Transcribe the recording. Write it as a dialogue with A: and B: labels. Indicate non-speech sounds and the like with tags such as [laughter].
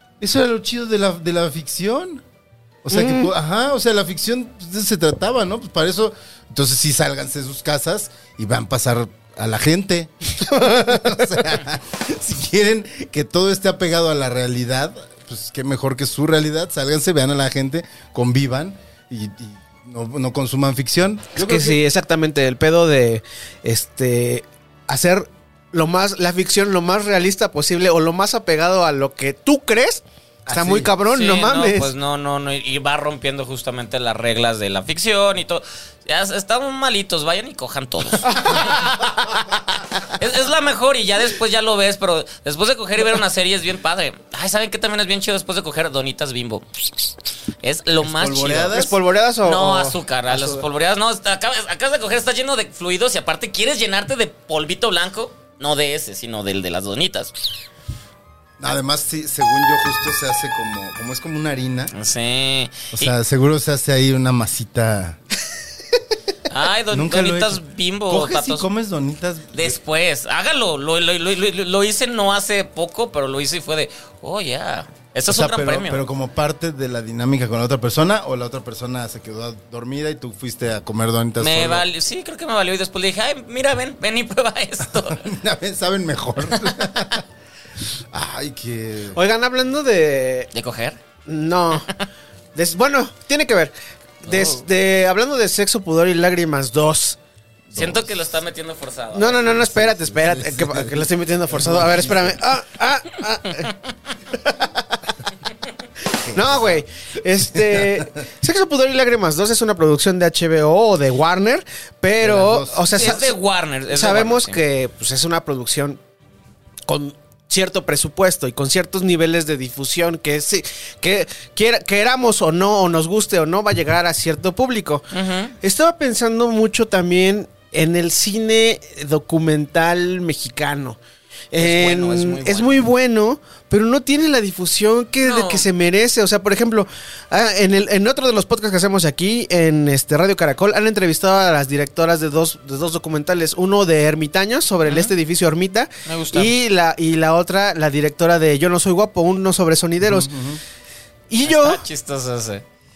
A: Eso era lo chido de la, de la ficción. O sea, que, pu- ajá, o sea, la ficción pues, de eso se trataba, ¿no? Pues para eso, entonces sí sálganse de sus casas y van a pasar a la gente. [laughs] o sea, si quieren que todo esté apegado a la realidad, pues qué mejor que su realidad, sálganse, vean a la gente, convivan y, y no, no consuman ficción.
B: Es
A: Yo
B: que
A: creo
B: sí, exactamente. El pedo de este hacer lo más, la ficción lo más realista posible o lo más apegado a lo que tú crees. Está
A: Así.
B: muy cabrón,
C: Sí,
B: no mames.
C: pues no, no, no. Y va rompiendo justamente las reglas de la ficción y todo. Ya s- están malitos, vayan y
B: [laughs]
C: cojan todos. es, es la mejor y ya después ya lo ves, pero después de coger y ver una serie es bien padre. Ay, ¿saben qué también es bien chido después de coger donitas bimbo? Es lo más chido.
A: ¿Espolvoreadas?
B: ¿Espolvoreadas o.?
C: No,
B: o-
C: azúcar, a las polvoreadas. No, está- acabas, acabas de coger, está lleno de fluidos y aparte quieres llenarte de polvito blanco. No de ese, sino del de las donitas.
A: Además, sí, según yo, justo se hace como, como es como una harina.
C: Sí.
A: O
C: Y-
A: sea, seguro se hace ahí una masita.
C: ay, don-
A: Nunca lo he
C: donitas
A: hecho.
C: bimbo,
A: Coges
C: patos.
A: y comes donitas.
C: Después, hágalo. Lo, lo- lo- lo- lo hice no hace poco, pero lo hice y fue de, oh, ya.
A: O
C: Eso es
A: sea,
C: un gran
A: pero,
C: premio.
A: pero como parte de la dinámica con la otra persona o la otra persona se quedó dormida y tú fuiste a comer donitas.
C: me
A: solo.
C: valió, sí, creo que me valió. Y después le dije, ay, mira, ven, ven y [laughs] prueba
A: [laughs]
C: esto.
A: [laughs] Una vez saben mejor. [laughs] Ay, qué.
B: Oigan, hablando de.
C: ¿De coger?
B: No. Des- Bueno, tiene que ver.
A: Oh.
B: Des- de- Hablando de sexo, pudor y lágrimas 2.
C: Siento que lo está metiendo forzado.
B: No, no, no, no, espérate, espérate. Que, que lo estoy metiendo forzado. A ver, espérame. Ah, ah, ah.
A: [laughs]
B: No, güey. Este. Sexo, pudor y lágrimas 2 es una producción de HBO o de Warner.
A: De
B: Pero.
A: las dos.
B: O sea,
C: es
B: sa-
C: de Warner. es de
B: sabemos
C: Warner, sí.
B: que pues, es una producción con cierto presupuesto y con ciertos niveles de difusión que sí, que quiera- queramos o no, o nos guste o no, va a llegar a cierto público.
C: Ujú.
B: Estaba pensando mucho también en el cine documental mexicano.
C: Es bueno,
B: En-
C: es muy
B: es
C: bueno.
B: muy bueno, pero no tiene la difusión que, de
C: No.
B: que se merece. O sea, por ejemplo, ah, en, el, en otro de los podcasts que hacemos aquí, en este Radio Caracol, han entrevistado a las directoras de dos, de dos documentales. Uno de Ermitaños, sobre el este edificio Ermita.
C: Me gusta.
B: Y la, y la otra, la directora de Yo no soy guapo, uno sobre sonideros. Y yo...
C: Está chistoso ese.